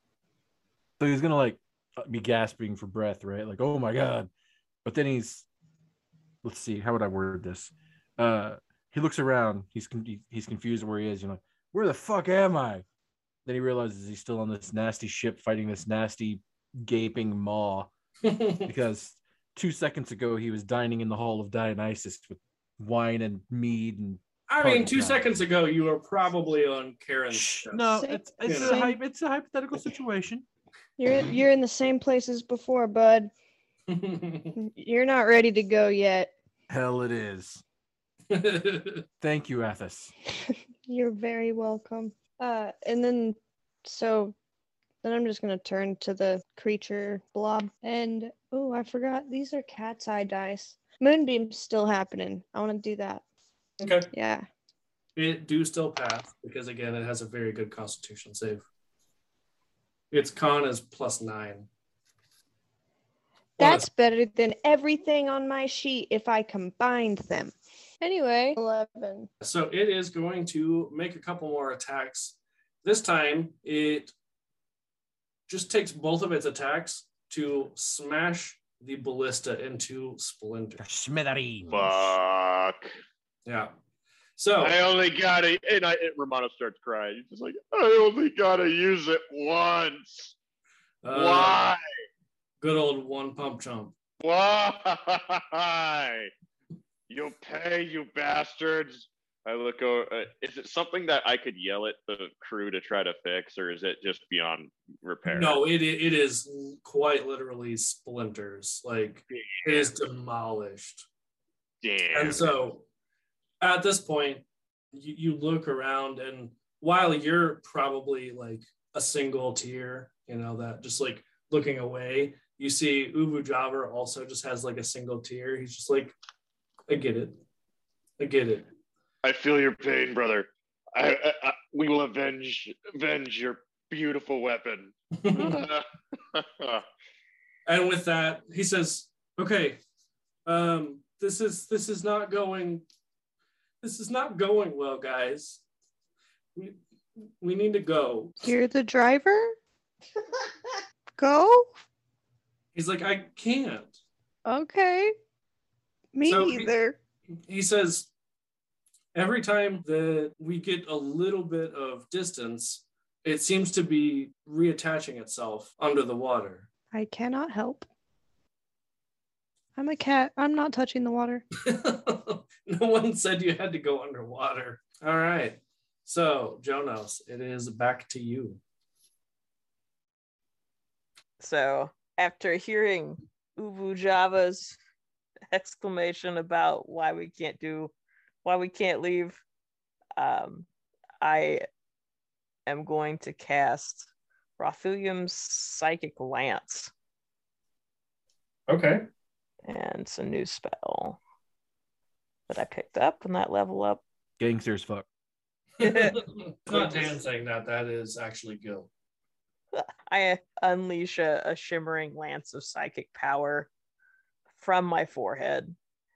So he's gonna like be gasping for breath, right? Like, oh my god. But then he's let's see, how would I word this? Uh he looks around, he's con- he- he's confused where he is, you know, where the fuck am I? Then he realizes he's still on this nasty ship fighting this nasty gaping maw because two seconds ago he was dining in the hall of Dionysus with wine and mead and I mean, two Pardon. seconds ago, you were probably on Karen's show. no, Say- it's it's Yeah. a hy- it's a hypothetical situation. You're you're in the same place as before, bud. You're not ready to go yet. Hell it is. Thank you, Athos. You're very welcome. Uh, and then so then I'm just gonna turn to the creature blob and oh, I forgot these are cat's eye dice. Moonbeam's still happening. I want to do that. okay. Yeah. It do still pass because again, it has a very good Constitution save. Its con is plus nine. That's better than everything on my sheet if I combined them. Anyway, 11. So it is going to make a couple more attacks. This time, it just takes both of its attacks to smash the ballista into splinters. Smithereens. Fuck. Yeah. So I only gotta, and I and Romano starts crying. He's just like, I only gotta use it once. uh, Why? Good old one pump chump. Why? You pay, you bastards. I look over. Uh, is it something that I could yell at the crew to try to fix, or is it just beyond repair? No, it it is quite literally splinters. Like it is demolished. Damn. And so at this point, you, you look around, and while you're probably like a single tear, you know, that just like looking away, you see Ubu Jabber also just has like a single tear. He's just like, I get it. I get it. I feel your pain, brother. I, I, I we will avenge avenge your beautiful weapon. and with that he says okay um this is this is not going this is not going well guys we we need to go You're the driver? Go? he's like i can't Okay. Me So he- either. he says every time that we get a little bit of distance it seems to be reattaching itself under the water I cannot help. I'm a cat. I'm not touching the water. no one said you had to go underwater. All right. So, Jonas, it is back to you. So after hearing Ubu Java's exclamation about why we can't do why we can't leave, um, I am going to cast Rothulium's psychic lance. Okay. And it's a new spell that I picked up and that level up. Gangsters fuck. It's not Dan saying that. That is actually Gil. I unleash a, a shimmering lance of psychic power from my forehead.